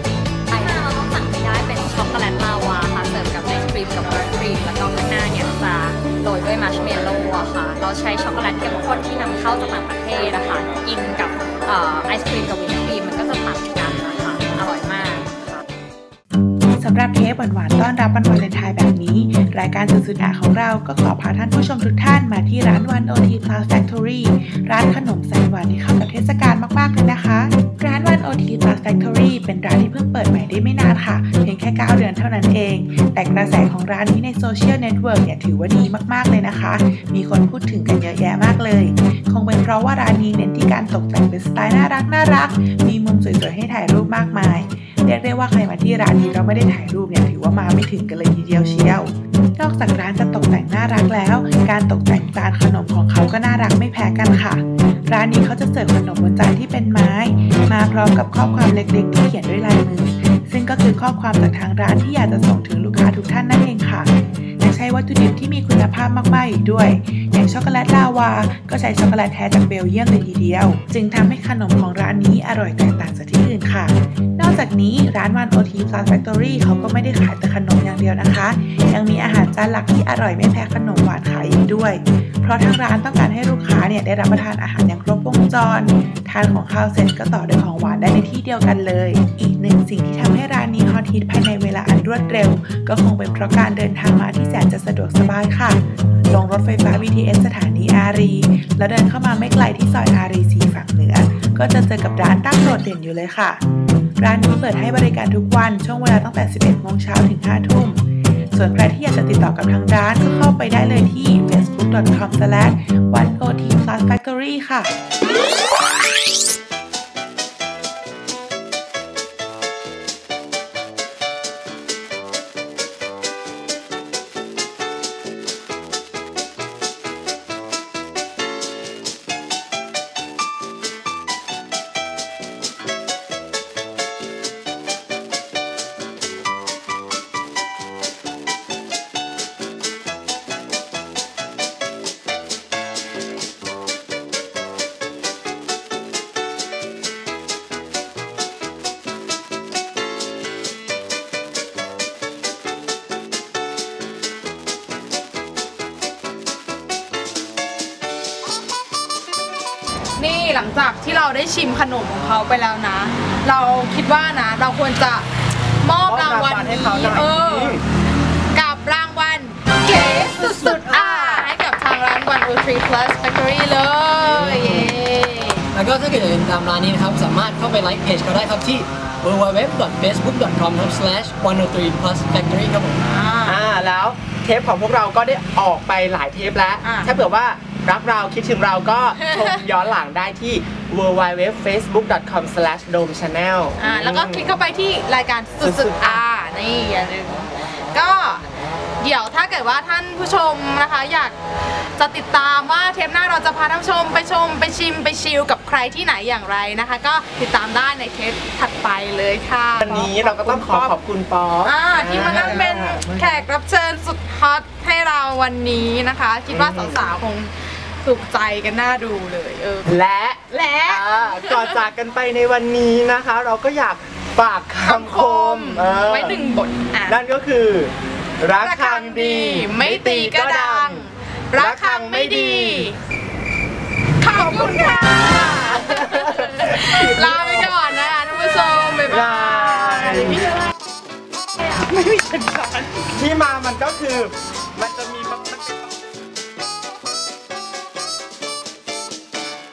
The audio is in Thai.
ไอเราต้องสั่งไม่ได้เป็นช็อกโกแลตลาวาค่ะ เสิร์ฟกับไอศครีมกับเบอร์ครีม แล้วก็ข้างหน้าเนี่ยจะโรยด้วยมัชเมลโล่ค่ะ เราใช้ช็อกโกแลตเข้มข้นที่นำเข้าจากต่างประเทศนะคะ กินกับไอศครีมกับวิปครีมมัน สำหรับเทปหวานๆ ต้อนรับวันวาเลนไทน์แบบนี้ รายการสุดสุดอาของเราก็ขอพาท่านผู้ชมทุกท่านมาที่ร้านวันโอที Plus Factory ร้านขนมแสหวานที่เข้ากับเทศกาลมากๆเลยนะคะ ร้านวันโอที Plus Factory เป็นร้านที่เพิ่งเปิดใหม่ได้ไม่นานค่ะ เพียงแค่ 9 เดือนเท่านั้นเอง แต่กระแสของร้านนี้ในโซเชียลเน็ตเวิร์กเนี่ยถือว่าดีมากๆเลยนะคะ มีคนพูดถึงกันเยอะแยะมากเลย คงเป็นเพราะว่าร้านนี้เน้นที่การตกแต่งเป็นสไตล์น่ารักน่ารักมีมุมสวยๆให้ถ่ายรูปมากมาย เรียกได้ว่าใครมาที่ร้านนี้เราไม่ได้ถ่ายรูปเนี่ยถือว่ามาไม่ถึงกันเลยทีเดียวเชียว นอกจากร้านจะตกแต่งน่ารักแล้ว การตกแต่งจานขนมของเขาก็น่ารักไม่แพ้กันค่ะ ร้านนี้เขาจะเสิร์ฟขนมบนจานที่เป็นไม้ มาพร้อมกับข้อความเล็กๆ ที่เขียนด้วยลายมือ ซึ่งก็คือข้อความจากทางร้านที่อยากจะส่งถึงลูกค้าทุกท่านนั่นเองค่ะและใช้วัตถุดิบที่มีคุณภาพมากๆอีกด้วย อย่างช็อกโกแลตลาวา ก็ใช้ช็อกโกแลตแท้จากเบลเยียมเลยทีเดียว จึงทำให้ขนมของร้านนี้อร่อยแตกต่างจากที่อื่นค่ะ นอกจากนี้ร้านวันโอที Plus Factory เขาก็ไม่ได้ขายแต่ขนมอย่างเดียวนะคะ ยังมีอาหารจานหลักที่อร่อยไม่แพ้ขนมหวานขายอีกด้วย เพราะทางร้านต้องการให้ลูกค้าเนี่ยได้รับประทานอาหารอย่างครบวงจร ทานของข้าวเสร็จก็ต่อด้วยของหวานได้ในที่เดียวกันเลย อีกหนึ่งสิ่งที่ทำให้ร้านนี้ฮอตฮิตภายในเวลาอันรวดเร็ว ก็คงเป็นเพราะการเดินทางมาที่แสนจะสะดวกสบายค่ะลงรถไฟฟ้า BTS สถานีอารี แล้วเดินเข้ามาไม่ไกลที่ซอยอารีสีฝั่งเหนือ ก็จะเจอกับร้านตั้งโดดเด่นอยู่เลยค่ะ ร้านนี้เปิดให้บริการทุกวันช่วงเวลาตั้งแต่ 11โมงเช้าถึง 5 ทุ่ม ส่วนใครที่อยากจะติดต่อกับทางร้านก็เข้าไปได้เลยที่ facebook.com/1otplusfactory ค่ะ นี่หลังจากที่เราได้ชิมขนมของเขาไปแล้วนะ เราคิดว่านะ เราควรจะมอบรางวัลมอบรางวัลให้นี้เขาหน่อยเออกับรางวัลเก๋สุดๆอะให้กับทางร้านวัน o 3 plus factory เลยเย้แล้วก็ถ้าเกิดอยากจะติดตามร้านนี้นะครับ สามารถเข้าไปไลค์เพจเขาได้ครับที่ www.facebook.com/103plusfactory ครับผมอ่าแล้วเทปของพวกเราก็ได้ออกไปหลายเทปแล้ว อ่า ถ้าเผื่อว่า รักเราคิดถึงเราก็ชมย้อนหลังได้ที่ www.facebook.com/domechannel อ่าแล้วก็คลิกเข้าไปที่รายการสุดๆอ่านี่อย่าลืมก็เดี๋ยวถ้าเกิดว่าท่านผู้ชมนะคะ อยากจะติดตามว่าเทปหน้าเราจะพาท่านผู้ชมไปชมไปชิมไปชิลกับใครที่ไหนอย่างไรนะคะ ก็ติดตามได้ในเทปถัดไปเลยค่ะวันนี้เราก็ต้องขอขอบคุณป๊อปอ่าที่มานั่งเป็นแขกรับเชิญสุดฮอตให้เราวันนี้นะคะ คิดว่าสาวๆคง ถูกใจกันน่าดูเลยเออ และและอ่าก่อนจากกันไปในวันนี้นะคะ เราก็อยากฝากคำคมเออไว้หนึ่งบทอะนั่นก็คือ รักคังดีไม่ตีก็ดังรักคังไม่ดีขอบคุณค่ะลาไปก่อนนะคะท่านผู้ชมบ๊ายบายที่มามันก็คือมันจะมี